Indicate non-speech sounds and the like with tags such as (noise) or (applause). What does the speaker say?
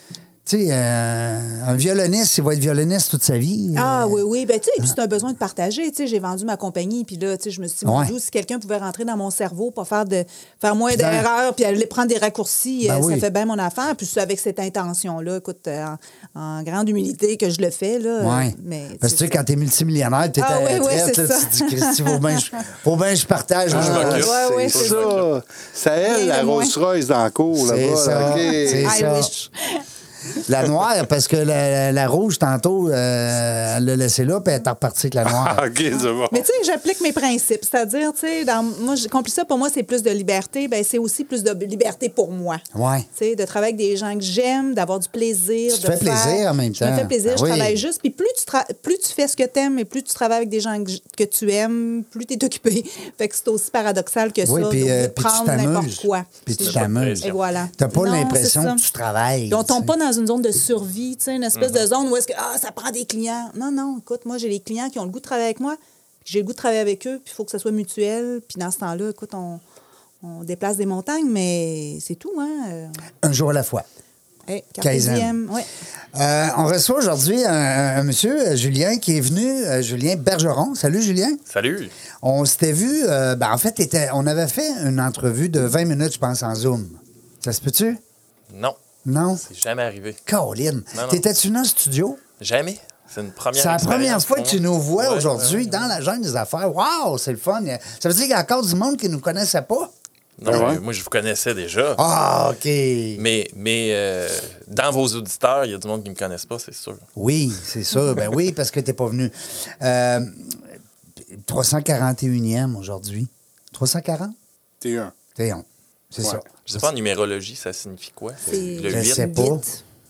Tu sais, euh, un violoniste, il va être violoniste toute sa vie. Ah Euh, oui, oui. Ben, tu sais, puis c'est un besoin de partager. Tu sais, j'ai vendu ma compagnie, puis là, tu sais, je me suis dit, mon Ouais. Dieu, si quelqu'un pouvait rentrer dans mon cerveau pour faire, de, faire moins Puis dans- d'erreurs, puis aller prendre des raccourcis, Ben euh, oui. ça fait bien mon affaire. Puis c'est avec cette intention-là, écoute, euh, en, en grande humilité que je le fais, là. euh, Ouais. Mais, Parce que tu sais, quand t'es multimillionnaire, t'es Ah à la oui, oui, retraite, c'est là, ça. tu te dis, Christy, faut bien que je- faut bien que je partage. je Ah, m'occupe. ouais, ouais, c'est c'est ça. C'est à elle, la Rien de moins. Rolls Royce dans la Oh cour, C'est là-bas. ça. OK. C'est I ça. wish. La noire, parce que la, la- la rouge, tantôt, euh, elle l'a laissée là, puis elle est repartie avec la noire. (laughs) Ah, OK, c'est bon. Mais tu sais, j'applique mes principes. C'est-à-dire, tu sais, dans, moi, j'ai compris ça, pour moi, c'est plus de liberté. Ben, c'est aussi plus de liberté pour moi. Ouais. Tu sais, de travailler avec des gens que j'aime, d'avoir du plaisir. Tu te de fais faire- plaisir en même Je temps. me fais plaisir, Ben je oui. travaille juste. Puis plus tu, tra- plus tu fais ce que t'aimes et plus tu travailles avec des gens que, j- que tu aimes, plus t'es occupé. (laughs) fait que c'est aussi paradoxal que Oui, ça. puis, de euh, puis tu prendre n'importe t'amuses. quoi. Puis tu C'est- t'amuses. Et voilà. T'as pas Non, c'est l'impression ça. que tu travailles. Puis on tombe tu sais. pas dans une zone de survie, tu sais, une espèce de zone où est-ce que ah, ça prend des clients. Non, non, écoute, moi, j'ai les clients qui ont le goût de travailler avec moi, puis j'ai le goût de travailler avec eux, puis il faut que ça soit mutuel. Puis dans ce temps-là, écoute, on, on déplace des montagnes, mais c'est tout, hein? Euh, Un jour à la fois. hey, carpe Kaizen. diem, ouais. Euh, on reçoit aujourd'hui un, un monsieur, euh, Julien, qui est venu, euh, Julien Bergeron. Salut, Julien. Salut! On s'était vu, euh, ben, en fait, était- on avait fait une entrevue de 20 minutes, je pense, en Zoom. Ça se peut-tu? Non, Non? c'est jamais arrivé. Caroline, Non, non. t'étais-tu dans le studio? Jamais. C'est une première C'est la première expérience fois que pour tu moi. nous vois Ouais, aujourd'hui ouais, ouais. dans la jungle des affaires. Waouh, c'est le fun. Ça veut dire qu'il y a encore du monde qui ne nous connaissait pas? Non, Ah ouais? mais moi, je vous connaissais déjà. Ah, OK. Mais, mais euh, dans vos auditeurs, il y a du monde qui ne me connaissent pas, c'est sûr. Oui, c'est ça. Ben oui, parce que t'es pas venu. Euh, 341e aujourd'hui. 340? T'es un. T'es-on. C'est Ouais. ça. Je sais pas en numérologie, ça signifie quoi? C'est- Le Je 8? sais pas. Vite.